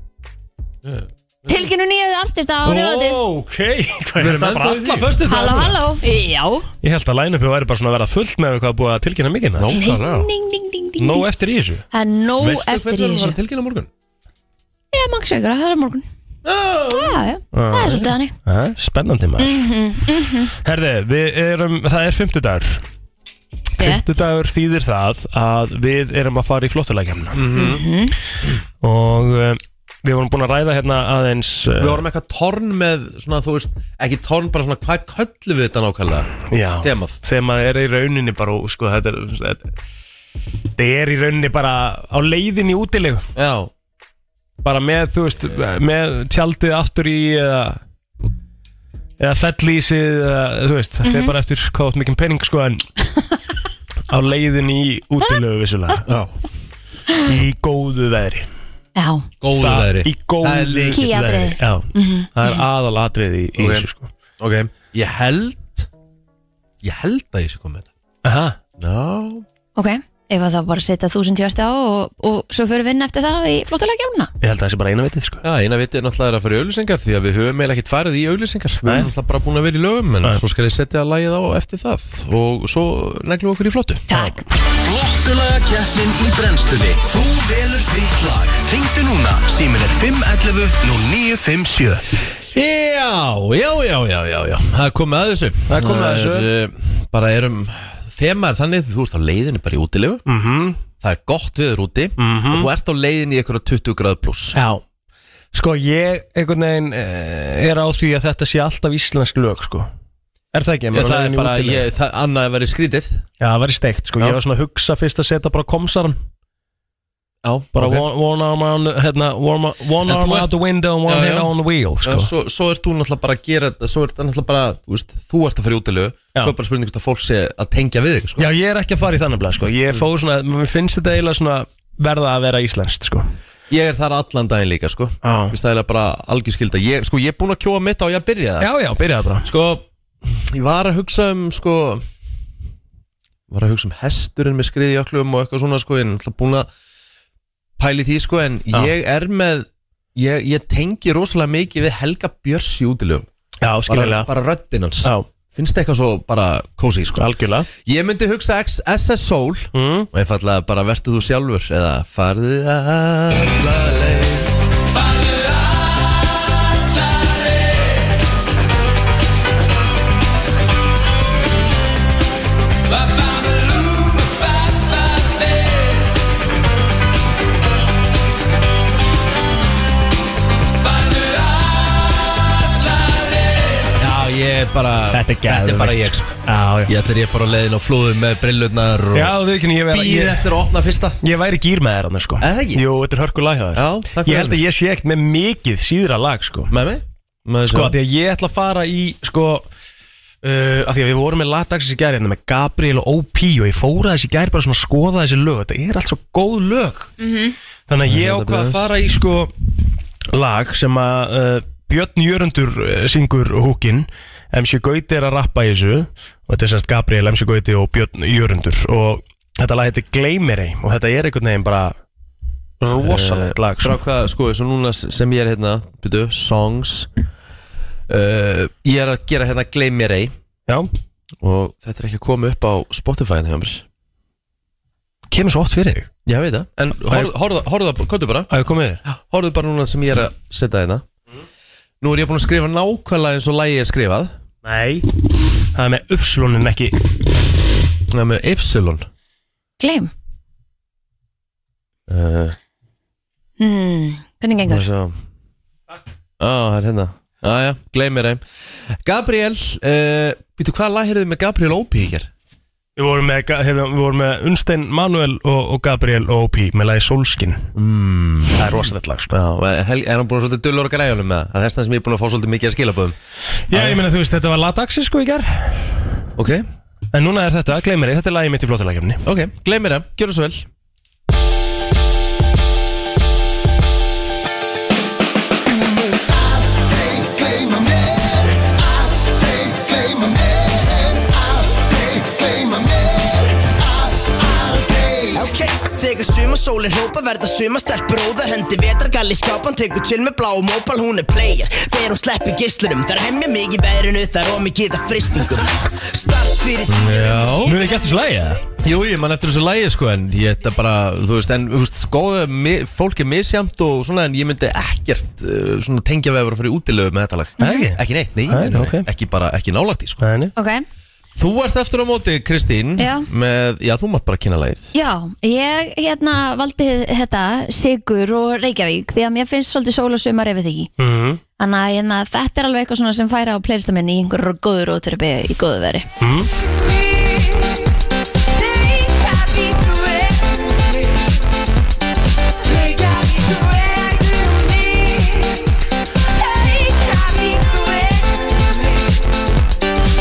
Tilkynnu nýjaði artista á þjóðatíð ok Hvað Við er erum þetta bara ennþá í því. alla föstu Halló, halló Já Ég held að line-upið væri bara svona að vera fullt með eitthvað að búa að tilkynna mikið Nó ding, ding, ding, ding. Nó e- eftir í þessu Það er nóg Veistu hvernig eftir við erum að fara í að þessu tilkynna á morgun? Já, maður segur að það er á morgun Já, já, það er svolítið hannig Aha, Spennandi maður Mhm, Herði, við erum, það er 50 dagur Rétt. þýðir það að við erum að fara í flottulækjamna Mhm. Og um, við vorum búin að ræða hérna aðeins uh, Við vorum eitthvað torn með svona, þú veist, ekki torn, bara svona, hvað köllum við þetta nákvæmlega? Já, Þemað. þemað er í rauninni bara og, sko, þetta, er, þetta, þetta er í rauninni bara á leiðin í útilegu Já, bara með, þú veist, með tjaldið aftur í eða, eða fellísið eða, þú veist, það fer bara eftir hvað átt mikið pening sko en á leiðin í útilegu vissulega já, í góðu veðri Já, góðu Það- veðri í góðu Það er líka- Kýatriði. Já, það er aðal atriði í, í Ok. þessu sko Ok, ég held, ég held að ég sé komið með þetta Aha. Já, ok Ef að það bara setja þúsund hjörst á og, og svo fyrir vinn eftir það í flottulegjumna Ég held að það sé bara eina vitið sko já, eina vitið er náttúrulega að fara í auglýsingar því að við höfum eiginlega ekkert farið í auglýsingar Við Nei. erum náttúrulega bara búin að vera í lögum en Nei. svo skal ég setja að lagið á eftir það og svo neglum við okkur í flottu Takk Flottulaga keppnin í brennstunni Þú velur þitt lag Ringdu núna, símin er 511 0957 Já, já, já, já, já, já Það er komið að þessu Það er komið að þessu. er, eh, Bara erum Þema er þannig, þú ert á leiðinni bara í útilegu Mm. -hmm. Mhm. Það er gott viður úti -hmm. Og þú ert á leiðinni í eitthvað 20 gráð pluss Já Sko ég einhvern veginn eh, er á því að þetta sé alltaf íslensk lög sko Er það ekki? Ég, það er bara, ég, það, annað er verið skrítið Já það væri steikt sko, Já. ég var svona að hugsa fyrst að setja bara komsaran Já, Bara ok. one, one arm, on, the- hérna, one, one En arm þú ert- out the window and one Já, hand já. on the wheel sko. Já, svo, svo ert þú náttúrulega bara að gera þetta Svo ert það náttúrulega bara, þú veist, þú ert að fara í útilegu Já. Svo er bara spurning hvort að fólk sé að tengja við þig sko. Já, ég er ekki að fara í þannig blað sko. Mm. Ég fór svona, mér finnst þetta eiginlega svona verða að vera íslenskt sko. Ég er þar allan daginn líka sko. Já. Vist, Það er bara algjörskilda ég, sko, ég er búin að kjóa mitt á ég að byrja það Já, já, byrjaði bara Sko, ég var að hugsa um sko, Var að hugsa um hesturinn með skriðjöklum og eitthvað svona sko, En náttúrulega búin að pæli því sko, En ég er með ég, ég tengi rosalega mikið við Helga Björns í útilegum Já, Bara, skiljulega bara röddinn hans Já, Finnst eitthvað svo bara kósi sko. algjörlega Ég myndi hugsa X- SS Soul Mm. og einfallega bara vertu þú sjálfur eða farðu alla leið Já, ég er bara Þetta er Þetta er bara geðveikt. ég sko Já, já Ég ætlir ég bara á leiðin á flóðum með brillurnar og Já, við kynni, ég, væri- býð ég, eftir að opna fyrsta ég væri gýr með þér annars sko Er það ekki? Jú, þetta er hörkulag hjá þér Já, takk fyrir Ég held að ég sé ekkert með mikið síðra lag sko Með mig? Með Sko, því að ég ætla að fara í sko Uh, af því að við vorum með latdagsins í gær hérna með Gabriel og OP og ég fóra þessi gær bara svona að skoða þessi lög þetta er allt svo góð lög -hmm. þannig að ég þetta ákvað að bless. fara í sko lag sem að uh, Björn Jörundur uh, syngur húkin MC Gauti er að rappa í þessu og þetta er sérst Gabriel, MC Gauti og Björn Jörundur og þetta lag heitir Gleimirei og þetta er einhvern veginn bara rosalegt lag Frá sko. hvað, sko, eins og núna sem ég er hérna Byrju, songs uh, Ég er að gera hérna Gleimir ei Já, Og þetta er ekki að koma upp á Spotify þegar mér kemur svo oft fyrir þig Ég veit það En horfðu- horfðu horfðu- komdu bara að við komið þér Horfðu bara núna sem ég er að setja hérna Mhm. Nú er ég búin að skrifa nákvæmlega eins og lægi er skrifað Nei Það er með uppslunin ekki Það er með Ypsilon Gleim uh, hmm. Hvernig Má gengur? sjá Á, það er hérna Jæja, gleymir þeim Gabriel, uh, býtu hvaða lag heyrðu með Gabriel Ópi í hér? Við vorum með, Ga- hef- við vorum með Unstein, Manuel og, og Gabriel og OP með lagi Solskin mm. Það er rosalegt lag sko Já, er, er er hann búin að svolítið dullur og græjunum með það? Það er þess vegna sem ég er búin að fá svolítið mikið að skilaböðum Já, ég meina þú veist, þetta var lataxi sko í ger Ok, En núna er þetta, gleymir ég, þetta er lagi mitt í flottalagjöfni ok, gleymir þeim, gjörðu svo vel Ok, þegar sumarsólinn hrópa verða sumastelpur óðar hendi vetargalli skápan tekur chill með blá og mópal hún er player þegar hún sleppir gislurum þar hemja mig í veðrinu þar og mikið af fristingum start fyrir tíu Mjög ekki eftir þessu lagi eða? Jú, ég man eftir þessu lægi sko en ég þetta bara, þú veist, en þú veist, skoðu, mi, fólk er misjamt og svona en ég myndi ekkert uh, svona tengja við að vera að fara í útilegu með þetta lag Ekki? Ekki neitt, nei, Nei, nei, nei, ok. nei, ekki bara, ekki nálægt í sko Nei, nei. Ok, Þú ert eftir á móti, Kristín Já. með, já, þú mátt bara kynna lagið já, ég hérna valdi þetta Sigur og Reykjavík því að mér finnst svolítið sól og sumar ef við því Mhm. Þannig að hérna, þetta er alveg eitthvað svona sem færa á playlistaminni í einhverju góður og törpi í góðu veri